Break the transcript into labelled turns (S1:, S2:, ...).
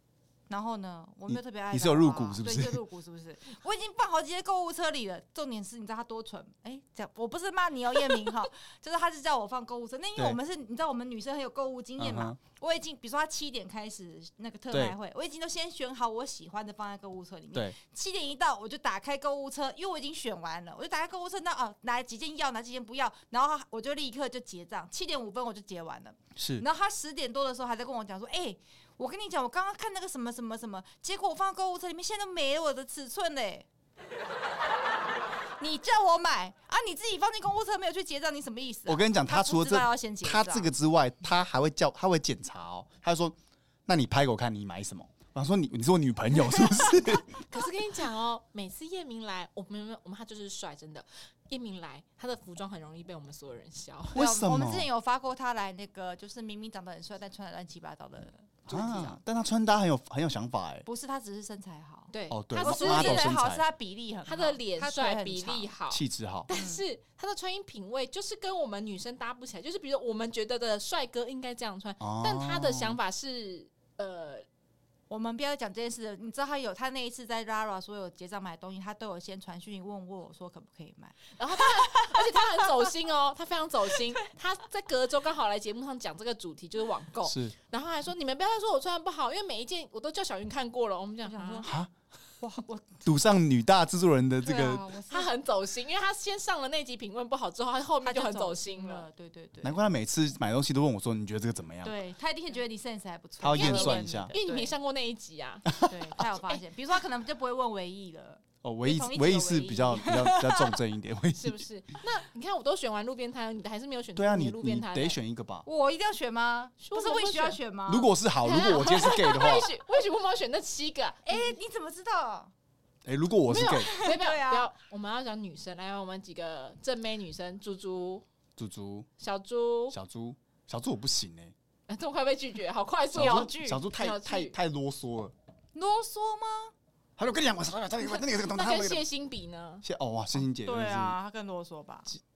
S1: 然后呢，我没有特别爱
S2: 你
S1: 他啊
S2: 是有入股是不
S1: 对
S2: 是
S1: 就入股是不是？我已经放好几些购物车里了。重点是，你知道他多蠢？哎、这样我不是骂你哦，叶明 哈，就是他是叫我放购物车。那因为
S2: 对
S1: 我们是，你知道我们女生很有购物经验嘛。
S2: 嗯哼
S1: 我已经，比如说他七点开始那个特
S2: 对
S1: 卖会，我已经都先选好我喜欢的放在购物车里面。
S2: 对，
S1: 七点一到，我就打开购物车，因为我已经选完了，我就打开购物车，那哦哪几件要，哪几件不要，然后我就立刻就结账。七点五分我就结完了。
S2: 是
S1: 然后他十点多的时候还在跟我讲说：“哎、我跟你讲，我刚刚看那个什么什么什么，结果我放到购物车里面，现在都没了我的尺寸嘞。你叫我买啊，你自己放进购物车没有去结账，你什么意思啊、
S2: 我跟你讲，他
S1: 他
S2: 除
S1: 不
S2: 了
S1: 知
S2: 这
S1: 道要先结
S2: 他
S1: 账，
S2: 这个之外，他还会叫，他会检查哦。他就说：“那你拍给我看，你买什么？”我想说你：“你是我女朋友是 不是
S3: 可是跟你讲哦，每次叶明来，我们我们他就是帅，真的。叶明来，他的服装很容易被我们所有人笑。
S1: 对啊
S2: 为什么
S1: 我们之前有发过他来那个，就是明明长得很帅，但穿的乱七八糟的，？”
S2: 啊！但他穿搭很有很有想法哎。
S1: 不是他只是身材好，
S3: 对，
S2: 哦对
S3: 他
S1: 不
S2: 我
S1: 是
S3: 是
S2: 懂
S1: 身
S2: 他懂
S1: 材好，
S2: 身材
S1: 是他比例很好，
S3: 他的脸
S1: 他腿
S3: 帅，
S1: 很
S3: 比
S1: 长
S3: 例好，
S2: 气质好，
S3: 但是他的穿衣品味就是跟我们女生搭不起来，就是比如我们觉得的帅哥应该这样穿，
S2: 哦
S3: 但他的想法是呃，
S1: 我们不要讲这件事了。你知道他有他那一次在 Lara 说有结账买东西，他都有先传讯息问我说可不可以买。
S3: 然后他而且他很走心哦，他非常走 心。他在隔周刚好来节目上讲这个主题就是网购，
S2: 是
S3: 然后还说你们不要再说我穿的不好，因为每一件我都叫小云看过了。我们讲
S1: 我想
S3: 啊
S1: 说
S2: 啊，
S1: 哇，我
S2: 赌上女大制作人的 这
S1: 对
S2: 个，
S1: 啊我是
S3: 他很走心，因为他先上了那集评论不好之后，他后
S1: 他
S3: 面
S1: 就
S3: 很
S1: 走
S3: 走心了。
S1: 了，对对对，
S2: 难怪他每次买东西都问我说：“你觉得这个怎么样
S1: 对他一定觉得你 sense 还不错，
S2: 他要
S1: 因为
S2: 验
S1: 你
S2: 算
S1: 们
S2: 一下
S3: 因为你没
S1: 对
S3: 上过那一集啊，
S1: 对，他有发现，比如说他可能就不会问唯一了，？”
S2: 哦，唯一
S1: 同一集
S2: 唯一
S1: 有
S2: 是
S1: 唯一
S2: 比较比较比较重正一点，唯一
S3: 是不是？那你看，我都选完路边摊，你还是没有选出
S2: 对啊，
S3: 你
S2: 你
S3: 的路边
S2: 你
S3: 摊欸。
S2: 得选一个吧。
S1: 我一定要选吗？不
S3: 为
S1: 是
S3: 什么不
S1: wish 要
S3: 选
S1: 选吗？
S2: 如果是好，如果我 今天是 gay 的话
S3: 为，许为许不帮我选那七 个啊？
S1: 哎，你怎么知道？
S2: 哎，如果我是 gay，
S3: 不要不
S1: 对啊
S3: 要不要，我们要讲女生，来，我们几个正妹女生，猪猪、
S2: 猪猪、
S3: 小猪，
S2: 小猪、小猪我不行哎，
S3: 哎这么快被拒绝，好快速
S2: 小
S3: 哦！
S2: 猪小猪
S3: 小
S2: 太
S3: 猪
S2: 太太啰嗦了。
S1: 啰嗦吗？
S2: 他说：“我跟你讲，我什么什么那个那个这个东
S3: 那
S2: 西，他
S3: 跟
S2: 那个。
S3: 谢欣比呢”？
S2: 谢哦哇，谢欣姐真的
S1: 对
S2: 是
S1: 啊，他更啰嗦吧？